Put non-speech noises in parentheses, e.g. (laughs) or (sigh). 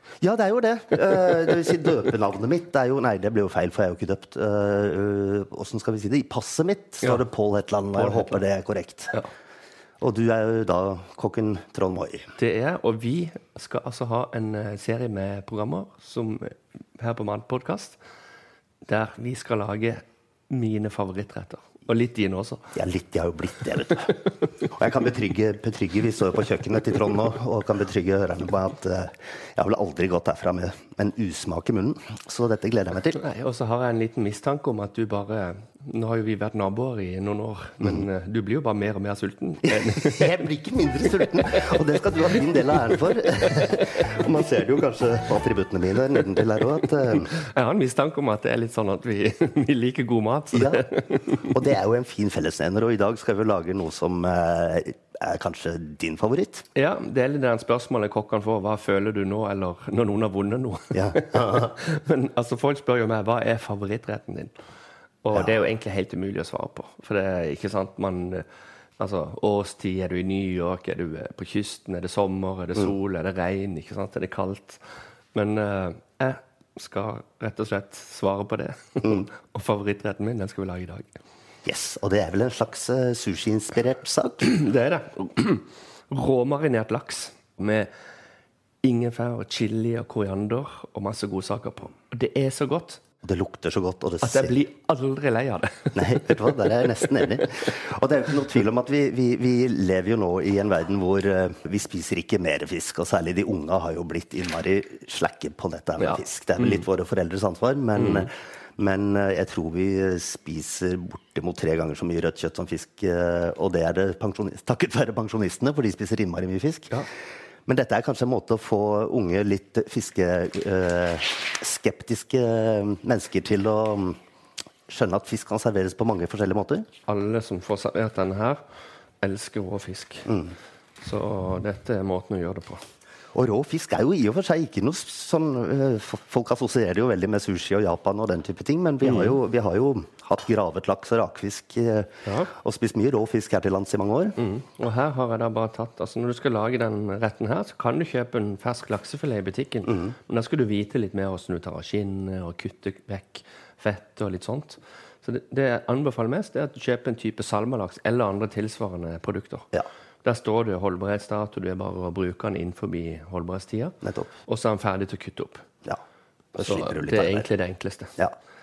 ja, det er jo det. Eh, Det vil si døpenavnet mitt er jo Nei, det blir jo feil, for jeg er jo ikke døpt. Eh, Åssen skal vi si det? I passet mitt Ja. står det Pål Hetland, og jeg Paul håper det er korrekt. Ja. Og du er jo da kokken Trond Moi. Det er, og vi skal altså ha en eh, serie med programmer som eh, her på Matpodkast, der vi skal lage mine favorittretter. Og litt dine også. Ja, litt. Jeg har jo blitt det, vet du. Og jeg kan betrygge, betrygge Vi står jo på kjøkkenet til Trond nå, og kan betrygge hørerne på at eh, jeg har vel aldri gått herfra med en usmak i munnen. Så dette gleder jeg meg til. Nei, Og så har jeg en liten mistanke om at du bare Nå har jo vi vært naboer i noen år, men eh, du blir jo bare mer og mer sulten. Jeg blir ikke mindre sulten, og det skal du ha din del av æren for. Og man ser det jo kanskje på attributtene mine nedentil her òg, at eh, Jeg har en mistanke om at det er litt sånn at vi, (laughs) vi liker god mat. Så Ja. det, Og det er jo en fin fellesnevner, og i dag skal vi jo lage noe som eh, er kanskje din favoritt. Ja, det er litt det spørsmålet kokkene får. Hva føler du nå, eller når noen har vunnet noe? Ja. (laughs) Men altså, folk spør jo meg hva er favorittretten din? Og det er jo egentlig helt umulig å svare på. For det er ikke sant man eh, Altså, årstid, er du i New York, er du eh, på kysten, er det sommer, er det sol, er det regn, ikke sant, er det kaldt? Men eh, jeg skal rett og slett svare på det. (laughs) og favorittretten min, den skal vi lage i dag. Yes, Og det er vel en slags eh, sushiinspirert sak? Det er det. Råmarinert laks med ingefær og chili og koriander og masse godsaker på. Og det er så godt Og det lukter så godt, og det at jeg blir aldri lei av det. (laughs) Nei, vet du hva, der er jeg nesten enig. Og det er jo ikke noe tvil om at vi, vi, vi lever jo nå i en verden hvor eh, vi spiser ikke mer fisk, og særlig de unge har jo blitt innmari slakke på dette her med Ja. fisk. Det er vel litt våre foreldres ansvar, men, men eh, jeg tror vi eh, spiser bortimot tre ganger så mye rødt kjøtt som fisk, eh, og det er det pensjonist, takket være pensjonistene, for de spiser innmari mye fisk. Ja. Men dette er kanskje en måte å få unge, litt fiskeskeptiske mennesker til å mm, skjønne at fisk kan serveres på mange forskjellige måter. Alle som får servert denne her, elsker rå fisk. Så dette er måten å gjøre det på. Og rå fisk er jo i og for seg ikke noe s- sånn eh, f- Folk assosierer jo veldig med sushi og Japan og den type ting, men vi har jo, vi har jo hatt gravet laks og rakfisk eh, Mm. Ja. og spist mye rå fisk her til lands i mange år. Mm. Og her har jeg da bare tatt Altså Når du skal lage den retten her, så kan du kjøpe en fersk laksefilet i butikken. Mhm. Men da skal du vite litt mer hvordan du tar av skinnet og kutter vekk fett og litt sånt. Så det, det jeg anbefaler mest, det er at du kjøper en type salmalaks eller andre tilsvarende produkter. Ja. Der står det holdbarhetsdato, du er bare å bruke den innenfor holdbarhetstida. Nettopp. Og så er den ferdig til å kutte opp. Ja. Da Så slipper du litt det er arbeid. egentlig det enkleste. Ja.